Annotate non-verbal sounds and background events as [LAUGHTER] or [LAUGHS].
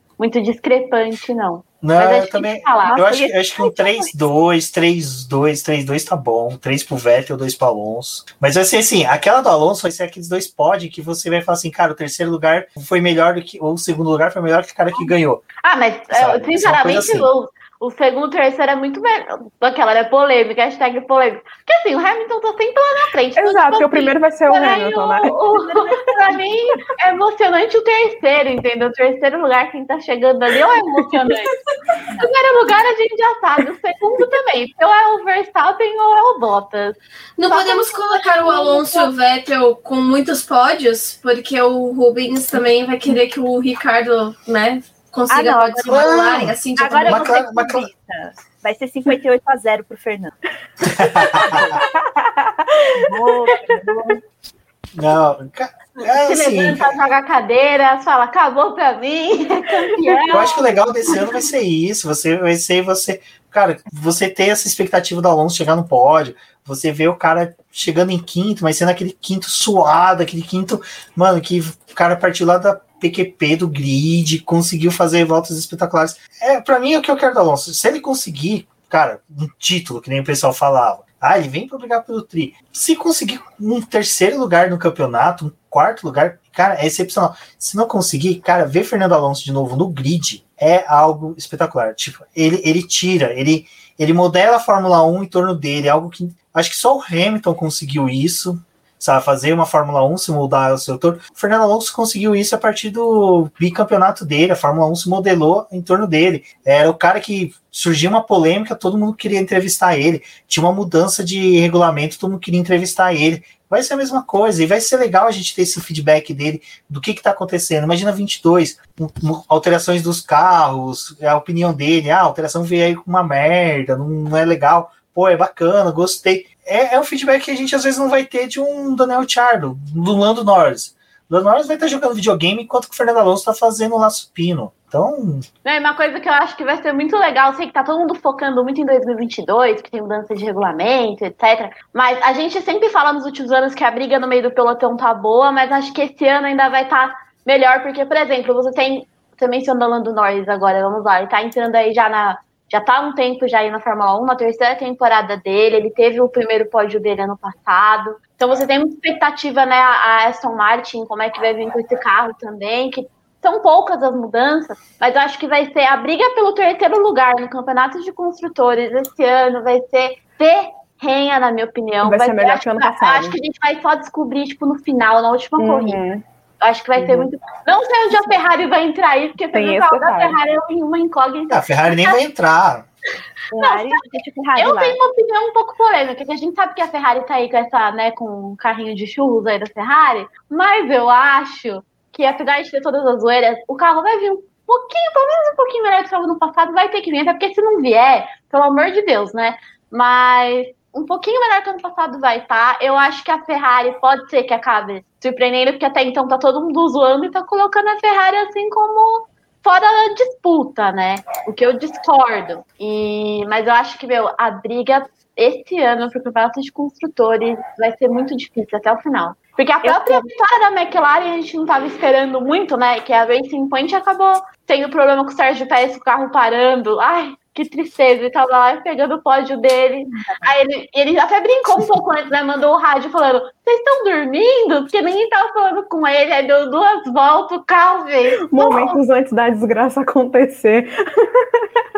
muito discrepante, não. Não, eu também. Eu acho, eu acho que um 3-2, 3-2, 3-2 tá bom. 3 pro Vettel, 2 pro Alonso. Mas vai ser assim: aquela do Alonso vai ser aqueles dois pod que você vai falar assim, cara, o terceiro lugar foi melhor do que. Ou o segundo lugar foi melhor que o cara que ganhou. Ah, mas, Sabe? sinceramente, assim. O segundo e o terceiro é muito melhor. Aquela é polêmica, hashtag polêmica. Porque assim, o Hamilton tá sempre lá na frente. Então, Exato, então, tipo, porque o primeiro vai ser o Hamilton, né? O, [LAUGHS] pra mim é emocionante o terceiro, entendeu? O terceiro lugar, quem tá chegando ali, ou é emocionante. [LAUGHS] o primeiro lugar a gente já sabe, o segundo também. Ou é o Verstappen ou é o Bottas. Não Só podemos colocar o Alonso e o Vettel com muitos pódios, porque o Rubens também vai querer que o Ricardo, né? Consiga ah, não, agora, assim de Agora eu vou ser Vai ser 58 a 0 pro Fernando. [LAUGHS] não, é, Se assim, levanta, joga a cadeira, fala, acabou pra mim, é [LAUGHS] campeão. Eu acho que o legal desse ano vai ser isso. Você vai ser você. Cara, você ter essa expectativa do Alonso chegar no pódio, você vê o cara chegando em quinto, mas sendo aquele quinto suado, aquele quinto, mano, que o cara partiu lá da PQP do grid, conseguiu fazer voltas espetaculares. É, para mim é o que eu quero do Alonso. Se ele conseguir, cara, um título, que nem o pessoal falava, ah, ele vem para brigar pelo tri. Se conseguir um terceiro lugar no campeonato, um quarto lugar, cara, é excepcional. Se não conseguir, cara, ver Fernando Alonso de novo no grid é algo espetacular. Tipo, ele, ele tira, ele, ele modela a Fórmula 1 em torno dele, algo que acho que só o Hamilton conseguiu isso sabe, fazer uma Fórmula 1 se mudar o seu torno. O Fernando Alonso conseguiu isso a partir do bicampeonato dele, a Fórmula 1 se modelou em torno dele. Era o cara que surgiu uma polêmica, todo mundo queria entrevistar ele. Tinha uma mudança de regulamento, todo mundo queria entrevistar ele. Vai ser a mesma coisa, e vai ser legal a gente ter esse feedback dele do que está acontecendo. Imagina 22, alterações dos carros, a opinião dele, ah, a alteração veio aí com uma merda, não, não é legal pô, é bacana, gostei. É, é um feedback que a gente às vezes não vai ter de um Daniel Chardo, do Lando Norris. Lando Norris vai estar jogando videogame enquanto que o Fernando Alonso está fazendo o laço pino. Então. É uma coisa que eu acho que vai ser muito legal. sei que tá todo mundo focando muito em 2022, que tem mudança de regulamento, etc. Mas a gente sempre fala nos últimos anos que a briga no meio do pelotão tá boa, mas acho que esse ano ainda vai estar tá melhor, porque, por exemplo, você tem. Você mencionou o Lando Norris agora, vamos lá, ele tá entrando aí já na já está há um tempo já aí na Fórmula 1, na terceira temporada dele, ele teve o primeiro pódio dele ano passado. Então você tem muita expectativa, né, a Aston Martin, como é que vai vir com esse carro também, que são poucas as mudanças, mas eu acho que vai ser a briga pelo terceiro lugar no Campeonato de Construtores esse ano, vai ser ferrenha, na minha opinião. Vai, vai ser melhor que o ano passado. Acho que a gente vai só descobrir, tipo, no final, na última uhum. corrida. Acho que vai uhum. ser muito. Não sei onde a Ferrari vai entrar aí, porque o carro da Ferrari é uma incógnita. A Ferrari nem vai entrar. Ferrari, não, eu lá. tenho uma opinião um pouco polêmica, que a gente sabe que a Ferrari tá aí com essa, né, com um carrinho de churros aí da Ferrari, mas eu acho que apesar de ter todas as zoeiras, o carro vai vir um pouquinho, pelo menos um pouquinho melhor do que estava no passado, vai ter que vir, até porque se não vier, pelo amor de Deus, né? Mas um pouquinho melhor que ano passado vai estar. Tá? Eu acho que a Ferrari pode ser que acabe surpreendendo, porque até então tá todo mundo zoando e tá colocando a Ferrari assim como fora da disputa, né? O que eu discordo. E, mas eu acho que, meu, a briga esse ano pro campeonato de construtores vai ser muito difícil até o final. Porque a própria vitória da McLaren a gente não estava esperando muito, né? Que a Racing Point acabou tendo problema com o Sérgio Pérez, o carro parando. Ai, que tristeza, ele tava lá pegando o pódio dele. Aí ele, ele até brincou um pouco antes, né? Mandou o rádio falando: Vocês estão dormindo? Porque ninguém tava falando com ele. Aí deu duas voltas, veio. Momentos antes da desgraça acontecer.